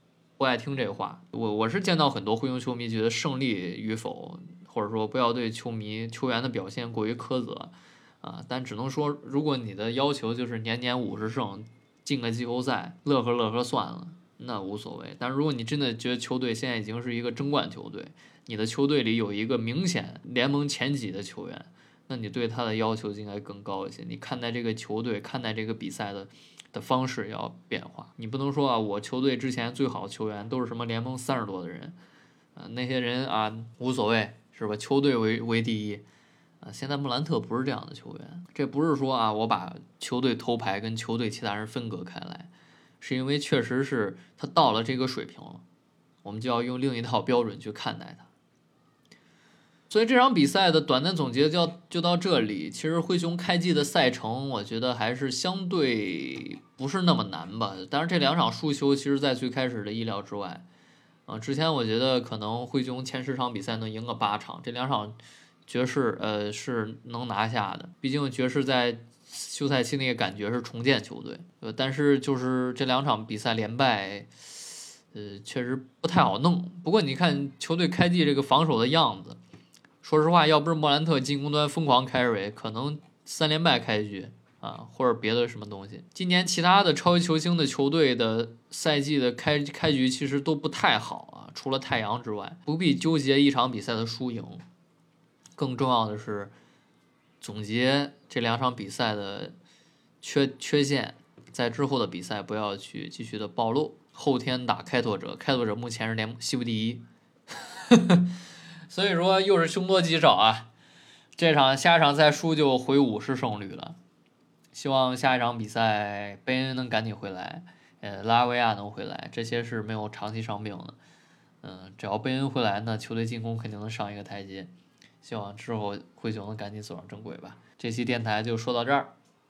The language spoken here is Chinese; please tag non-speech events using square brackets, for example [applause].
不爱听这话。我我是见到很多灰熊球迷觉得胜利与否，或者说不要对球迷球员的表现过于苛责啊。但只能说，如果你的要求就是年年五十胜，进个季后赛，乐呵乐呵算了，那无所谓。但如果你真的觉得球队现在已经是一个争冠球队，你的球队里有一个明显联盟前几的球员。那你对他的要求就应该更高一些。你看待这个球队、看待这个比赛的的方式要变化。你不能说啊，我球队之前最好的球员都是什么联盟三十多的人，啊、那些人啊无所谓是吧？球队为为第一，啊，现在莫兰特不是这样的球员。这不是说啊，我把球队头牌跟球队其他人分隔开来，是因为确实是他到了这个水平了，我们就要用另一套标准去看待他。所以这场比赛的短暂总结就到就到这里。其实灰熊开季的赛程，我觉得还是相对不是那么难吧。当然，这两场输球，其实在最开始的意料之外。啊、之前我觉得可能灰熊前十场比赛能赢个八场，这两场爵士呃是能拿下的。毕竟爵士在休赛期那个感觉是重建球队，呃，但是就是这两场比赛连败，呃，确实不太好弄。不过你看球队开季这个防守的样子。说实话，要不是莫兰特进攻端疯狂 carry，可能三连败开局啊，或者别的什么东西。今年其他的超级球星的球队的赛季的开开局其实都不太好啊，除了太阳之外，不必纠结一场比赛的输赢，更重要的是总结这两场比赛的缺缺陷，在之后的比赛不要去继续的暴 [laughs] 露。后天打开拓者，开拓者目前是联盟西部第一。所以说又是凶多吉少啊！这场下一场再输就回五十胜率了。希望下一场比赛贝恩能赶紧回来，呃，拉维亚能回来，这些是没有长期伤病的。嗯，只要贝恩回来呢，球队进攻肯定能上一个台阶。希望之后灰熊能赶紧走上正轨吧。这期电台就说到这儿，